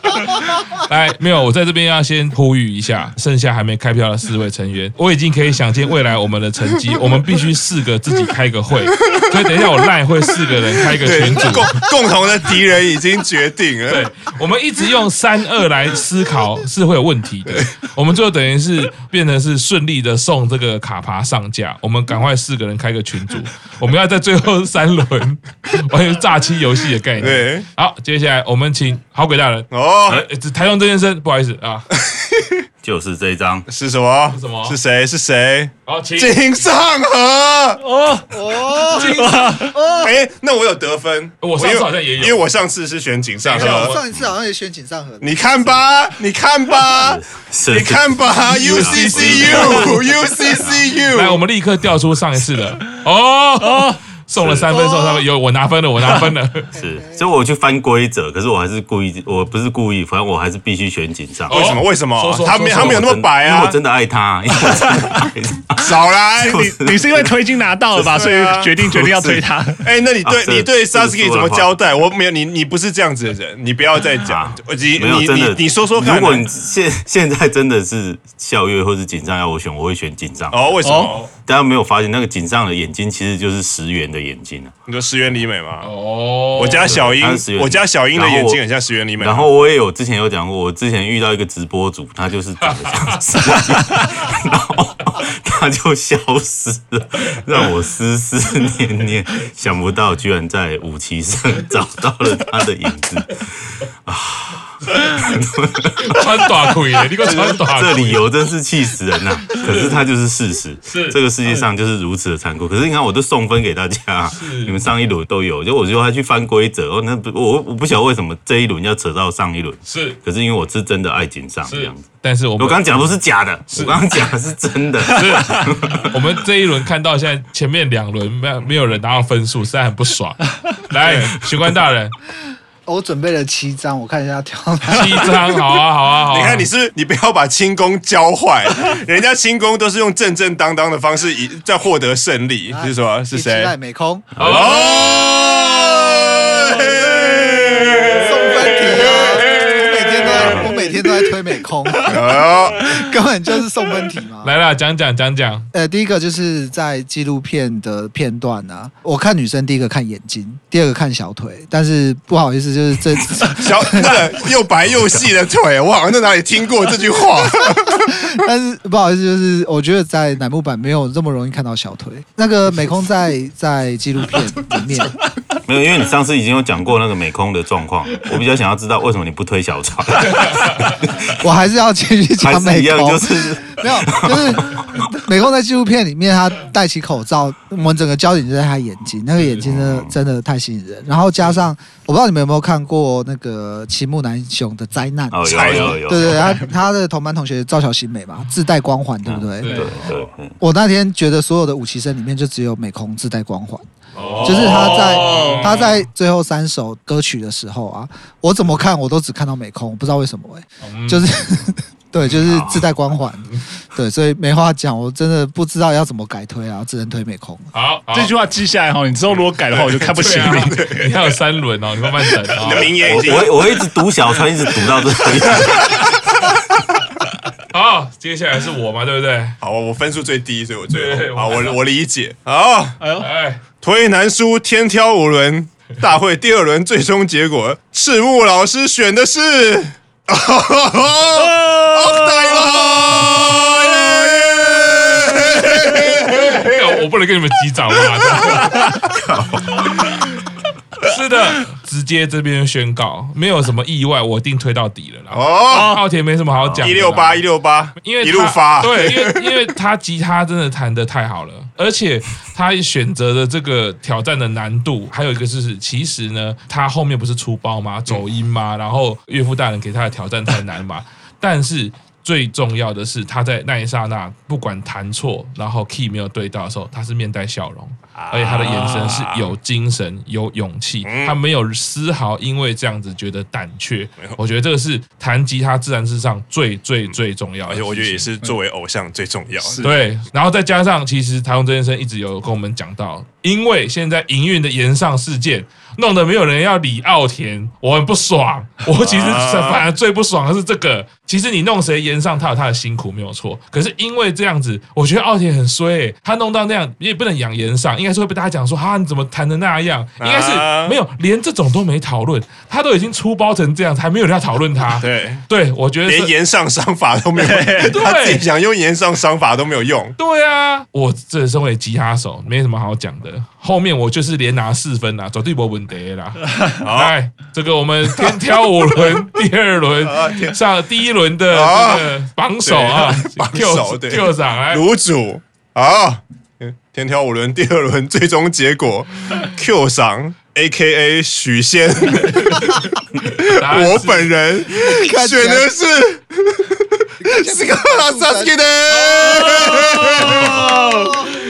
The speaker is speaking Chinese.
来，没有，我在这边要先呼吁一下，剩下还没开票的四位成员，我已经可以想见未来我们的成绩。我们必须四个自己开个会，所以等一下我赖会四个人开一个对群，组。共共同的敌人已经决定对了。， 我们一直用三二来思考是会有问题的。我们最后等于是变成是顺利的送这个卡牌上架，我们赶快四个人开个群组，我们要在最后三轮玩一个诈欺游戏的概念。对，好，接下来我们请好鬼大人。哦，呃，台中郑先生，不好意思啊，就是这一张，是什么？是什么是谁？是谁？好，请 井上和。哦请哎，那我有得分，我上次好像也有因为我上次是选井上等一下我和。上一次好像也选井上和，你看吧，你看 吧，是你看 吧，UCCU，UCCU。来，我们立刻调出上一次的哦，送了三分，送了三分，有我拿分了，我拿分了，是，所以我去翻规则，可是我还是故意，我不是故意，反正我还是必须选井上。哦为什么？为什说么说？他没说说他没有那么白因为啊我！真的爱他， 因为我真的爱他。少 来，就你是你是因为推金拿到了吧，所以对啊决定决定要推她。哎，那你对啊这你对这个 Sasuke 说怎的么话啊交代？我没有你，你不是这样子的人，你不要再讲。我你没有你真的你，你说说看啊。如果你现现在真的是校月或是井上要我选，我会选井上。哦，为什么哦？大家没有发现那个井上的眼睛其实就是石原的眼睛啊。你说石原里美吗？哦，我家小樱她是石原，里美我家小樱的然后眼睛我很像石原里美。然后我也有之前有讲过，我之前遇到一个直播主，他就是长得像石原，然后他就消失了，让我思思念念，想不到居然在武器上找到了他的影子。穿短裤耶，你给我穿短裤，这理由真是气死人呐、啊可是它就是事实，是这个世界上就是如此的残酷。可是你看，我都送分给大家，你们上一轮都有，就我就还去翻规则，哦，那不我我不晓得为什么这一轮要扯到上一轮，是可是因为我是真的爱井上这是样子。，但是我我们刚刚讲的不是假的，我刚刚讲 的是真的。我们这一轮看到现在前面两轮没有没有人拿到分数，实在很不 爽。来，玄关大人，我准备了七张，我看一下挑哪。第一张，好啊，好啊，好啊。你看，你是不是你不要把轻功教坏？ 人家轻功都是用正正当当的方式以在获得胜利，啊是什么？是谁？赖美空，哦，送分题啊！我每天都啊在，我每天都在推美 空，哦根本就是送分题嘛。来啦，讲讲讲讲，呃，第一个就是在纪录片的片段啊，我看女生第一个看眼睛，第二个看小腿，但是不好意思，就是 这小那个又白又细的腿，我好像在哪里听过这句话。但是不好意思，就是我觉得在 乃木坂没有这么容易看到小腿。那个美空在在纪录片里面，没有，因为你上次已经有讲过那个美空的状 况，我比较想要知道为什么你不推小 抄，我还是要继续还讲是一美样空， 就是没有，就是美空在纪录片里面，他戴起口罩，我们整个焦点就在他眼睛，那个眼睛真的真的太吸引人。然后加上，我不知道你们有没有看过那个齐木楠雄的灾难，哦，有有有，对对，他他的同班同学赵小新美嘛，自带光环，对不对？对对对嗯我那天觉得所有的武棋生里面，就只有美空自带光环。哦就是他在、他在最后三首歌曲的时候啊，我怎么看我都只看到美空，我不知道为什么哎、嗯就是 对，就是自带光环，对，所以没话讲，我真的不知道要怎么改推啊，只能推美空。好，好 这句话记下来哈，你之后如果改的话，我就看不起对你。啊你还有三轮哦，你慢慢等 你的哦。 名言已经我我我会一直读小川，一直读到这里。好，接下来是我嘛，对不对？好，我分数最低，所以我最对后好，我我理解。好，哎呦，哎，推难书天挑五轮大会第二轮最终结果，赤木老师选的是。 奥黛罗耶我不能跟你们击掌了。 是的，直接这边宣告，没有什么意外，我一定推到底了啦。哦，奥田没什么好讲，一六八一。六八，因为他一路发，对，因为因为他吉他真的弹得太好了，而且他选择的这个挑战的难度，还有一个就是，其实呢，他后面不是出包吗？走音吗？然后岳父大人给他的挑战太难嘛，但是。最重要的是，他在那一刹那，不管弹错，然后 key 没有对到的时候，他是面带笑容，而且他的眼神是有精神、有勇气，嗯他没有丝毫因为这样子觉得胆怯。我觉得这个是弹吉他自然是上最最最重要的而事且情，哎我觉得也是作为偶像最重要的。对，然后再加上，其实台湾真先生一直有跟我们讲到，因为现在营运的延上事件，弄得没有人要理奥田，我很不爽。 我其实啊反而最不爽的是这个。其实你弄谁延上，他有他的辛苦，没有错。可是因为这样子，我觉得奥田很衰、欸，他弄到那样也不能养延上，应该是会被大家讲说哈，你怎么谈的那样？应该是啊没有，连这种都没讨论，他都已经出包成这样，还没有人要讨论他。对，对，我觉得是连言上伤法都 没有，他自己想用言上伤法都没有用。对啊，我这身为吉他手，没什么好讲的。后面我就是连拿四分啊啦，绝对不稳得 啦。来，这个我们天挑五轮，第二 啊天轮上第一轮的啊这个榜首啊对，榜右首对右掌来，卤煮啊，天挑五轮第二轮最终结果，Q 赏 A K A 许仙，答案我是本人看起选来的是 s 个 a s u 哦的。